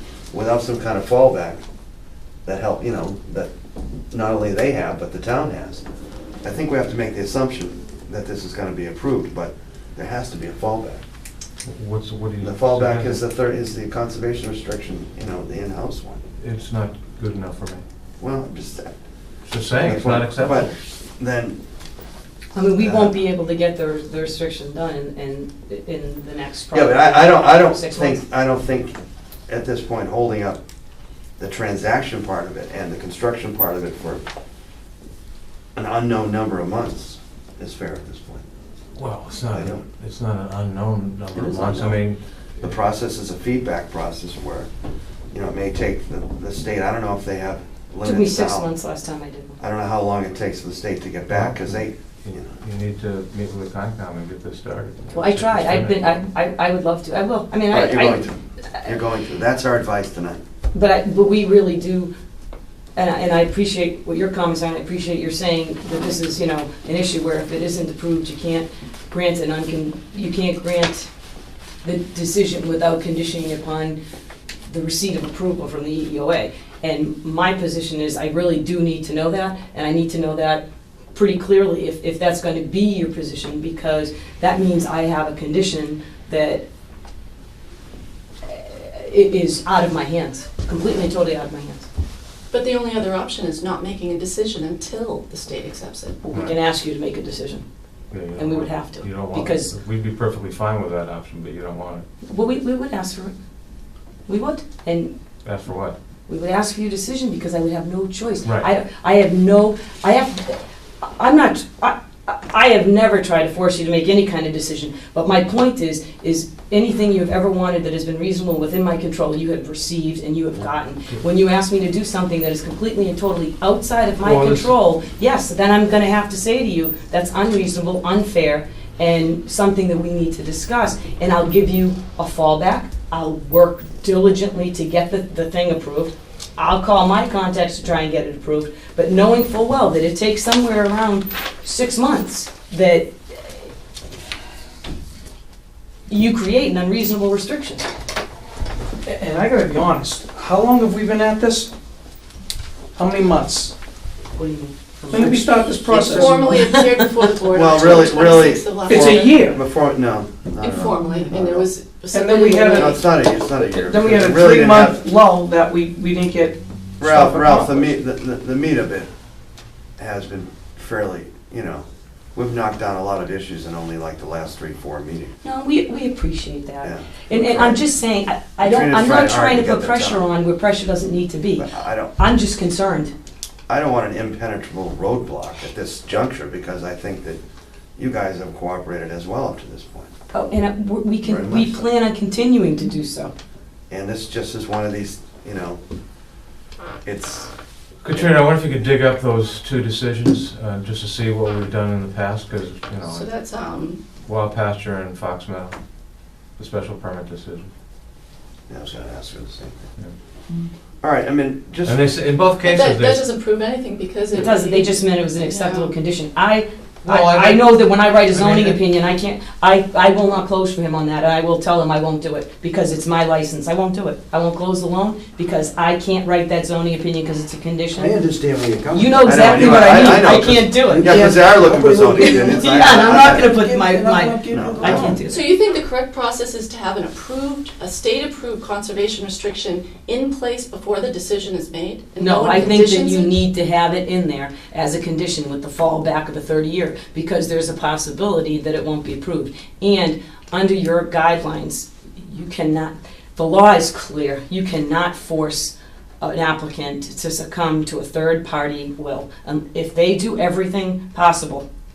without some kind of fallback that help, you know, that not only they have, but the town has. I think we have to make the assumption that this is gonna be approved, but there has to be a fallback. What's, what do you? The fallback is the third, is the conservation restriction, you know, the in-house one. It's not good enough for me. Well, I'm just. Just saying, it's not acceptable. But Then, I mean, we won't be able to get the the restriction done in, in- in the next. yeah, but I, I don't, I don't Six think, months. I don't think at this point, holding up the transaction part of it and the construction part of it for an unknown number of months is fair at this point. Well, it's I not, don't. it's not an unknown number It of is months, I unknown. mean, The process is a feedback process where, you know, it may take the, the state, I don't know if they have limits now. Took me six months last time I did one. I don't know how long it takes for the state to get back, because they, you you know. you need to meet with Concom and get this started. Well, I tried, I've been, I, I I would love to, I will, I mean, I. But you're I- going to, you're going to, that's our advice tonight. But I, but we really do, and I, and I appreciate what your comments are, and I appreciate your saying that this is, you know, an issue where if it isn't approved, you can't grant an uncon, you can't grant the decision without conditioning upon the receipt of approval from the E EEOA. And my position is I really do need to know that, and I need to know that pretty clearly if, if that's gonna be your position, because that means I have a condition that it is out of my hands, completely and totally out of my hands. But the only other option is not making a decision until the state accepts it. We can ask you to make a decision. and we would have to, You don't want because- it. We'd be perfectly fine with that option, but you don't want it. Well, we, we would ask for it. We would, and That's for what? we would ask for your decision because I would have no choice. Right. I, I have no, I have, I'm not, I, I have never tried to force you to make any kind of decision. But my point is, is anything you've ever wanted that has been reasonable within my control, you have received and you have gotten. When you ask me to do something that is completely and totally outside of my Well, this- control, Oh, yes, then I'm gonna have to say to you, that's unreasonable, unfair, and something that we need to discuss. And I'll give you a fallback, I'll work diligently to get the, the thing approved. I'll call my contacts to try and get it approved, but knowing full well that it takes somewhere around six months, that you create an unreasonable restriction. And I gotta be honest, how long have we been at this? How many months? What do you mean? When did we start this process? Formally appeared before the board. on Well, really- October really, 26th of last It's year. a year. Before, no. no, no. Informally, and there was. And then we had No, a- it's not a, it's not a year. Then we had because a it really didn't three-month have- lull that we, we didn't get. Ralph, stuff Ralph, the accomplished. meat, the, the the meat of it has been fairly, you know, we've knocked down a lot of issues in only like the last three, four meetings. No, we, we appreciate that. Yeah. And, and I'm just saying, I- I don't, Katrina's trying I'm not hard trying to to get put that pressure done. on where pressure doesn't need to be. But I don't, I'm just concerned. I don't want an impenetrable roadblock at this juncture because I think that you guys have cooperated as well up to this point. Oh, And I- we- we Very can, much we so. plan on continuing to do so. And this just is one of these, you know, it's, Katrina, I wonder if you could dig up those two decisions, uh, just to see what we've done in the past, because, you So know, that's, um, Wild Pasture and Fox Meadow, the special permit decision. yeah, I was gonna ask her the same Yeah. thing. All right, I mean, just. And they, s- in both but cases, that, that they, doesn't prove anything because it. It doesn't, they just meant it was an acceptable Yeah. condition. I, Well, I- I, I know that when I write I mean, a zoning it- opinion, I can't, I, I will not close for him on that, and I will tell him I won't do it, because it's my license, I won't do it. I won't close the loan, because I can't write that zoning opinion, because it's a I condition. understand where you're coming from. You know exactly anyway, what I- I mean, I know, I 'cause- can't do it. Yeah, because they are looking for zoning opinions. I- Yeah, and I'm not I- gonna put my, my, I can't do So that. you think the correct process is to have an approved, a state-approved conservation restriction in place before the decision is made? and No, one I think that conditions you it? need to have it in there as a condition with the fallback of a third year, because there's a possibility that it won't be approved. And under your guidelines, you cannot, the law is clear, you cannot force an applicant to succumb to a third-party will. Um, If they do everything possible